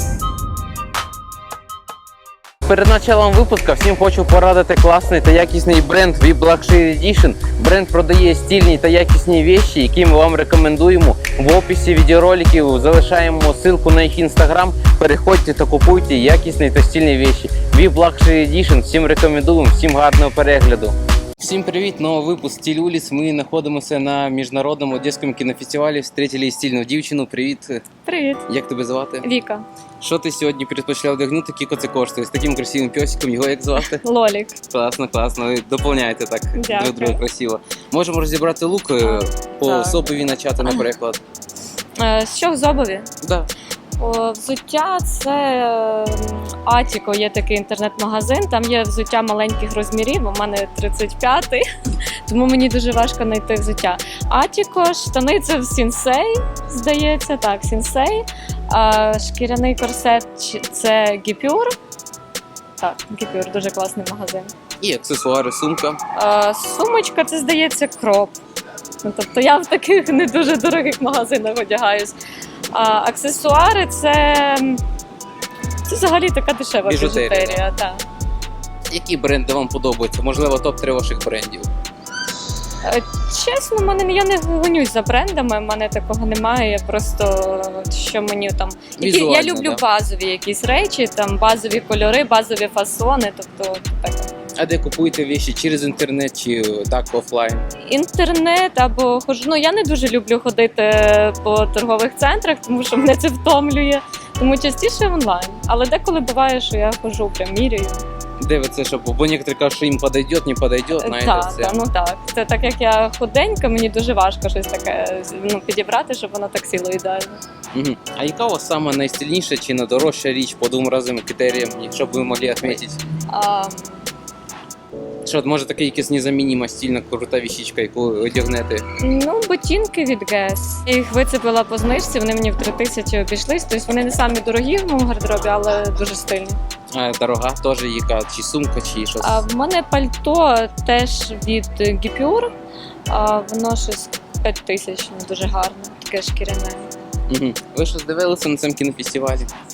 Перед началом випуска всім хочу порадити класний та якісний бренд V Luxury Edition. Бренд продає стильні та якісні вещі, які ми вам рекомендуємо. В описі відеороликів залишаємо ссылку на їх інстаграм. Переходьте та купуйте якісні та стильні вещі. V Luxury Edition. Всім рекомендуємо, всім гарного перегляду. Всім привіт! Новий випуск «Стиль улиць». Ми знаходимося на міжнародному одеському кінофестивалі. Встретили стильну дівчину. Привіт! привіт, Як тебе звати? Віка, Що ти сьогодні предпочла вдягнути? Кіко це коштує? З таким красивим пьосиком, його як звати? Лолік. Класно, класно. Ви доповняєте так Дякую. друг друга красиво. Можемо розібрати лук е, по Так. особові начати, наприклад. Е, з чого з обуві? Да. О, взуття це е, Атіко, є такий інтернет-магазин. Там є взуття маленьких розмірів. У мене 35-й, тому мені дуже важко знайти взуття. Атіко, штани це в Сінсей, здається, так, Сінсей. А шкіряний корсет це Гіпюр. Так, Гіпюр, дуже класний магазин. І аксесуари, сумка. А, сумочка, це здається кроп. Ну, тобто я в таких не дуже дорогих магазинах одягаюсь. А аксесуари це, це взагалі така дешева Біжутерія, біжутерія. Так. Які бренди вам подобаються? Можливо, топ-3 ваших брендів. Е, Чесно, мене я не гонюсь за брендами, в мене такого немає. Я просто що мені там. Які, я Візуально, люблю да. базові якісь речі, там базові кольори, базові фасони. Тобто так. А де купуєте віші? Через інтернет чи е, так офлайн? інтернет або ходжу. Ну я не дуже люблю ходити по торгових центрах, тому що мене це втомлює. Тому частіше онлайн. Але деколи буває, що я ходжу прям міряю. Це, щоб бо некоторі кажуть, що їм подойде, не подойде, Так, це. ну так. Це так як я худенька, мені дуже важко щось таке ну, підібрати, щоб воно так сіло ідеально. Мгм. А яка у вас саме найстильніша чи найдорожча річ по двом разовим критеріям, якщо б ви могли відмітити? А, Що, може таке якась незамініма стільна крута віщичка, яку одягнете? ну, ботинки від. Я їх вицепила по знижці, вони мені в три тисячі обійшлись. Тобто вони не самі дорогі в моєму гардеробі, але дуже стильні. А, дорога теж яка, чи сумка, чи щось. А в мене пальто теж від Гіпюр. А воно щось 5 тисяч, ну, дуже гарне, таке шкіряне. Угу. Ви щось дивилися на цьому кінофестивалі?